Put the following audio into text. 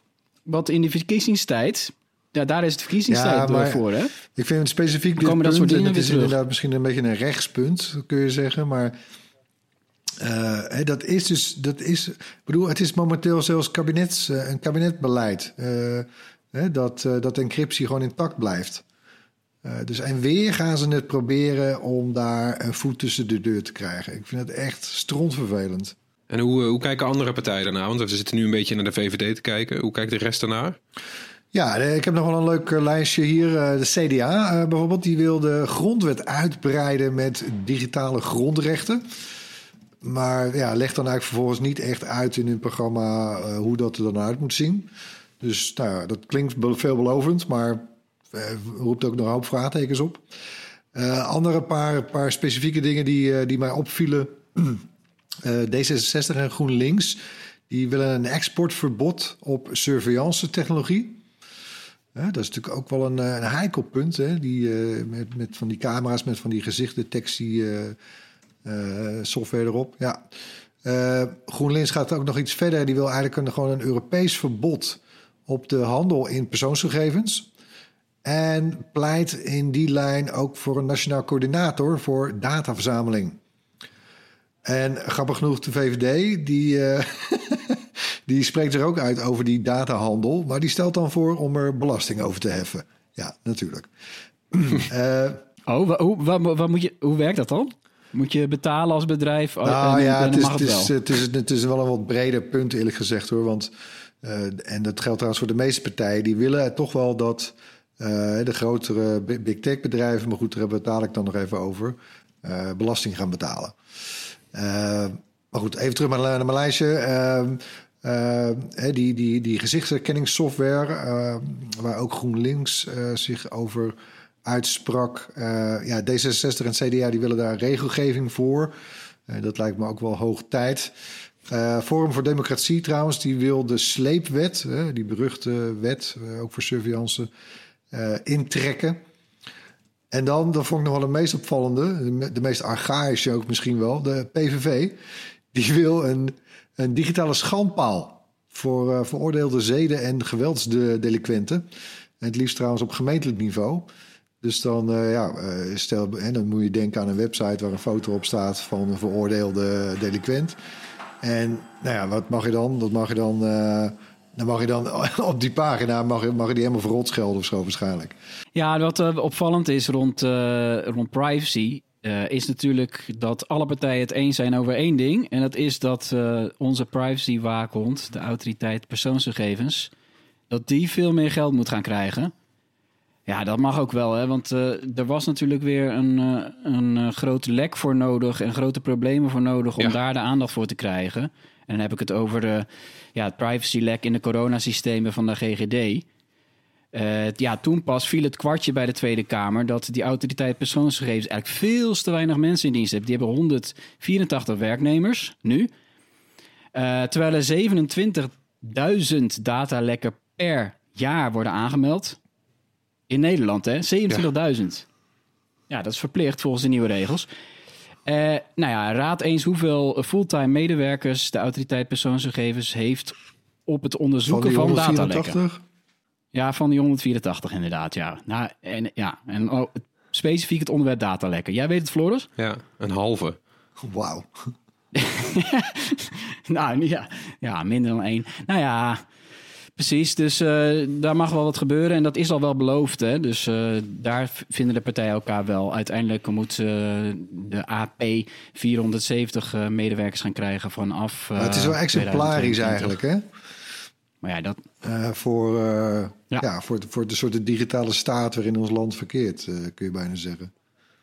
wat in de verkiezingstijd... Ja, daar is het verkiezingstijd Ja, voor, hè? Ik vind het specifiek dit dat soort dingen het is terug. inderdaad misschien een beetje een rechtspunt, kun je zeggen. Maar eh, dat is dus, dat is, bedoel, het is momenteel zelfs kabinets, eh, een kabinetbeleid. eh, dat, dat encryptie gewoon intact blijft. Dus en weer gaan ze het proberen om daar een voet tussen de deur te krijgen. Ik vind het echt strontvervelend. En hoe, eh, hoe kijken andere partijen daarnaar? Want we zitten nu een beetje naar de VVD te kijken. Hoe kijkt de rest daarnaar? Ja, ik heb nog wel een leuk eh, lijstje hier. Eh, De CDA bijvoorbeeld, die wil de grondwet uitbreiden met digitale grondrechten. Maar ja, legt dan eigenlijk vervolgens niet echt uit in hun programma hoe dat er dan uit moet zien. Dus nou, dat klinkt be- veelbelovend, maar roept ook nog een hoop vraagtekens op. Andere paar, paar specifieke dingen die, die mij opvielen. Eh, D66 en GroenLinks die willen een exportverbod op surveillance technologie. Hè, dat is natuurlijk ook wel een, eh, een heikel punt. Hè? Die, eh, met, met van die camera's, met van die gezichtdetectie eh, eh, software erop. Ja. Eh, GroenLinks gaat ook nog iets verder. Die wil eigenlijk een, gewoon een Europees verbod op de handel in persoonsgegevens. En pleit in die lijn ook voor een nationaal coördinator voor dataverzameling. En grappig genoeg, de VVD, die, eh, die spreekt er ook uit over die datahandel. Maar die stelt dan voor om er belasting over te heffen. Ja, natuurlijk. Eh, Oh, wa- hoe, wa- wa- wat moet je, hoe werkt dat dan? Moet je betalen als bedrijf? Oh, Nou en- ja, en het is, het, is, wel. het, is, het is wel een wat breder punt, eerlijk gezegd hoor. Want, eh, en dat geldt trouwens voor de meeste partijen, die willen toch wel dat de grotere bi- big tech bedrijven, maar goed, daar hebben we het dadelijk dan nog even over, belasting gaan betalen. Eh, maar goed, even terug naar, naar mijn lijstje. Ehm, eh, die, die, die gezichtsherkenningssoftware, eh, waar ook GroenLinks eh, zich over uitsprak. Ja, D66 en CDA die willen daar regelgeving voor. Dat lijkt me ook wel hoog tijd. Forum voor Democratie trouwens, die wil de sleepwet, die beruchte wet, ook voor surveillance, intrekken. En dan, dat vond ik nog wel de meest opvallende, de, me- de meest archaïsche ook misschien wel, de PVV. Die wil een, een digitale schandpaal voor eh, veroordeelde zeden- en geweldsdelinquenten. En het liefst trouwens op gemeentelijk niveau. Dus dan, eh, ja, eh, stel, dan moet je denken aan een website waar een foto op staat van een veroordeelde delinquent. En nou ja, wat mag je dan? Dat mag je dan, dan mag je dan op die pagina mag je, mag je die helemaal verrot schelden of zo waarschijnlijk. Ja, wat eh, opvallend is rond, eh, rond privacy... eh, is natuurlijk dat alle partijen het eens zijn over één ding. En dat is dat eh, onze privacywaakhond, de autoriteit persoonsgegevens... dat die veel meer geld moet gaan krijgen. Ja, dat mag ook wel, hè? want eh, er was natuurlijk weer een, een eh, groot lek voor nodig... en grote problemen voor nodig om Ja. daar de aandacht voor te krijgen. En dan heb ik het over de, ja, het privacylek in de coronasystemen van de GGD... Eh, ja, toen pas viel het kwartje bij de Tweede Kamer dat die autoriteit persoonsgegevens eigenlijk veel te weinig mensen in dienst heeft. Die hebben 184 werknemers nu. Eh, terwijl er 27.000 datalekken per jaar worden aangemeld. In Nederland, hè? 27.000. Ja, dat is verplicht volgens de nieuwe regels. Eh, nou ja, raad eens hoeveel fulltime medewerkers de autoriteit persoonsgegevens heeft op het Van onderzoeken die van, datalekken. 184. Ja, van die 184 inderdaad, ja. Nou, en, ja, en oh, specifiek het onderwerp datalekken. Jij weet het, Floris? Ja, een halve. Wauw. nou, ja, ja, minder dan één. Nou ja, precies. Dus eh, daar mag wel wat gebeuren. En dat is al wel beloofd. Hè? Dus eh, daar vinden de partijen elkaar wel. Uiteindelijk moet eh, de AP 470 eh, medewerkers gaan krijgen vanaf. Het is wel exemplarisch 2022. eigenlijk, hè? Maar ja, dat, voor, Ja. ja. voor, voor de soort digitale staat waarin ons land verkeert, kun je bijna zeggen.